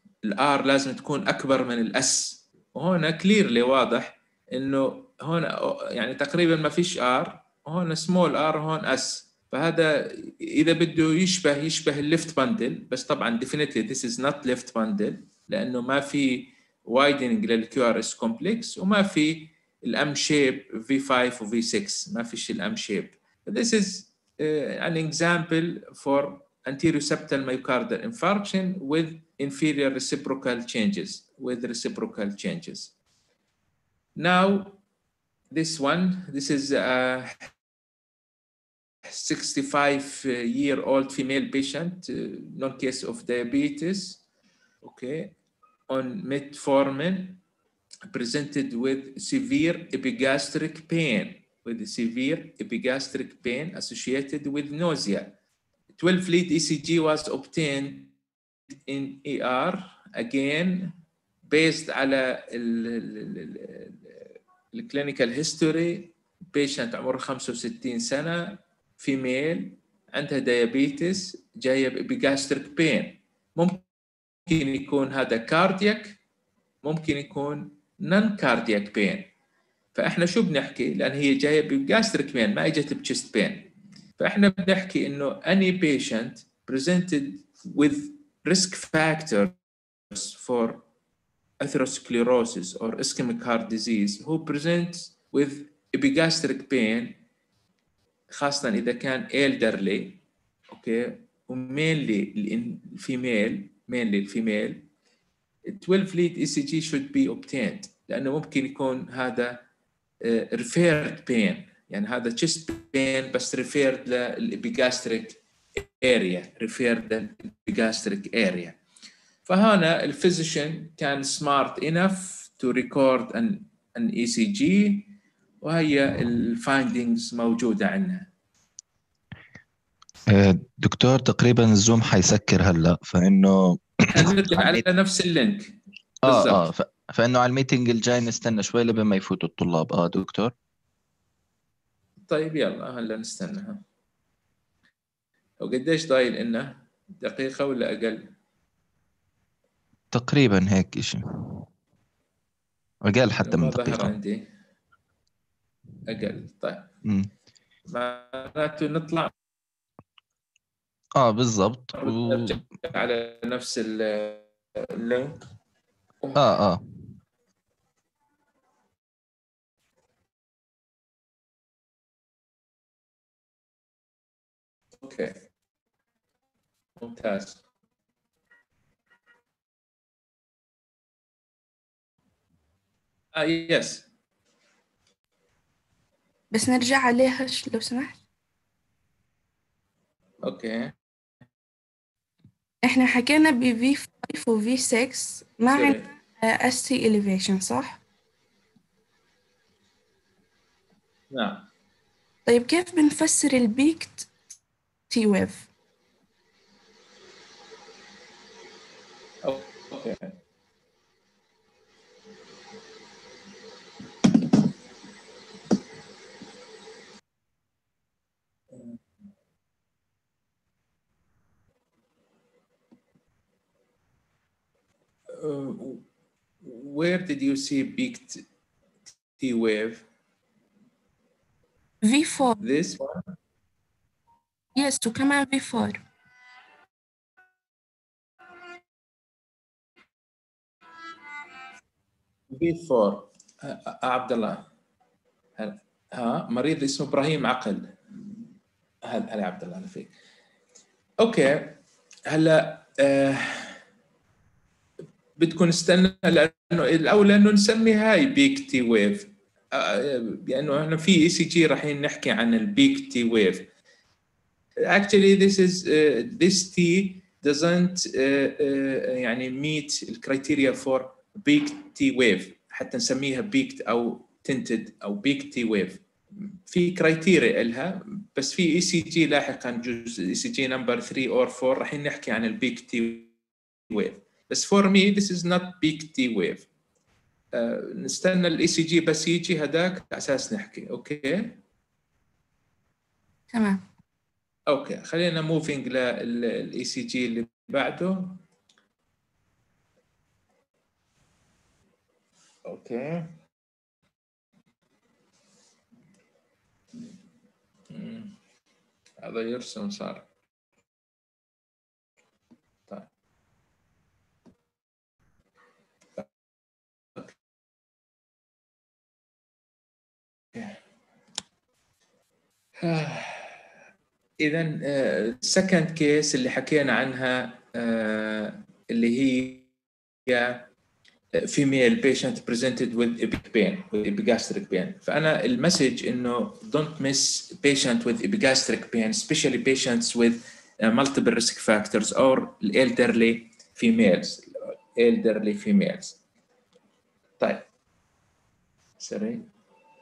ال R لازم تكون أكبر من ال S. وهنا clearly واضح إنه هنا يعني تقريبا ما فيش R. وهنا small R وهون S. فهذا إذا بده يشبه يشبه الليفت بندل بس طبعا definitely this is not left bundle لأنه ما في widening للكيو ار اس كومبلكس وما في الام شيب V5 و V6 ما فيش الام شيب This is uh, an example for anterior septal myocardial infarction with inferior reciprocal changes with reciprocal changes. Now this one this is a 65 year old female patient uh, non case of diabetes okay on metformin presented with severe epigastric pain, with severe epigastric pain associated with nausea. 12 lead ECG was obtained in ER again based على clinical history, patient عمره 65 سنه فيميل عندها دايابيتس جايه بجاستريك pain. ممكن ممكن يكون هذا كاردياك ممكن يكون نون كاردياك بين فإحنا شو بنحكي؟ لأن هي جاية بجاستريك بين ما إجت بتشست بين فإحنا بنحكي إنه any patient presented with risk factors for atherosclerosis or ischemic heart disease who presents with epigastric pain خاصة إذا كان elderly أوكي ومينلي الفيميل mainly الفيميل 12 lead ECG should be obtained لأنه ممكن يكون هذا uh, referred pain يعني هذا chest pain بس referred للإبيجاستريك area referred للإبيجاستريك area فهنا الفيزيشن كان smart enough to record an, an ECG وهي الفايندينجز موجودة عندنا آه، دكتور تقريبا الزوم حيسكر هلأ فإنه نرجع على نفس اللينك آه بالضبط. آه ف... فإنه على الميتنج الجاي نستنى شوي لبين ما يفوتوا الطلاب آه دكتور طيب يلا هلأ نستنى. وقديش ضايل لنا دقيقة ولا أقل؟ تقريبا هيك شيء أقل حتى من دقيقة عندي أقل طيب. معناته نطلع آه بالضبط. و... على نفس ال- اللينك. آه آه. أوكي. ممتاز. آه يس بس نرجع عليها لو سمحت. أوكي. إحنا حكينا ب V5 و V6 ما. عندنا ST elevation صح؟ نعم طيب كيف بنفسر البيكت تي ويف؟ أوكي where did you see big T- T wave? V4 This one? yes وكمان V4 V4 uh, uh, عبد الله ها مريض اسمه إبراهيم عقل هلا هلا عبد الله على فيك أوكي هلا آه بدكم نستنى لأنه الاولى انه نسمي هاي بيك تي ويف لأنه إحنا في إي سي جي رايحين نحكي عن البيك تي ويف actually this is uh, this T doesn't uh, uh, يعني meet الكرايتيريا for big T wave. حتى نسميها peaked أو tinted أو big T wave. في كرايتيريا لها بس في إي سي جي لاحقا جزء إي سي جي نمبر 3 اور 4 راح نحكي عن البيك تي ويف بس فور مي ذس از نوت بيك تي ويف نستنى الاي سي جي بس يجي هذاك على أساس نحكي أوكي؟ تمام. أوكي خلينا موفينج للاي سي جي اللي بعده. أوكي. هذا يرسم صار. اذا سكند كيس اللي حكينا عنها اللي هي فيميل بيشنت بريزنتد وذ بين ابيجاستريك بين فأنا المسج إنه دونت مس بيشنت وذ ابيجاستريك بين سبيشالي بيشنتس وذ مالتيبل ريسك فاكتورز اور الالدرلي فيميلز الالدرلي فيميلز طيب. سري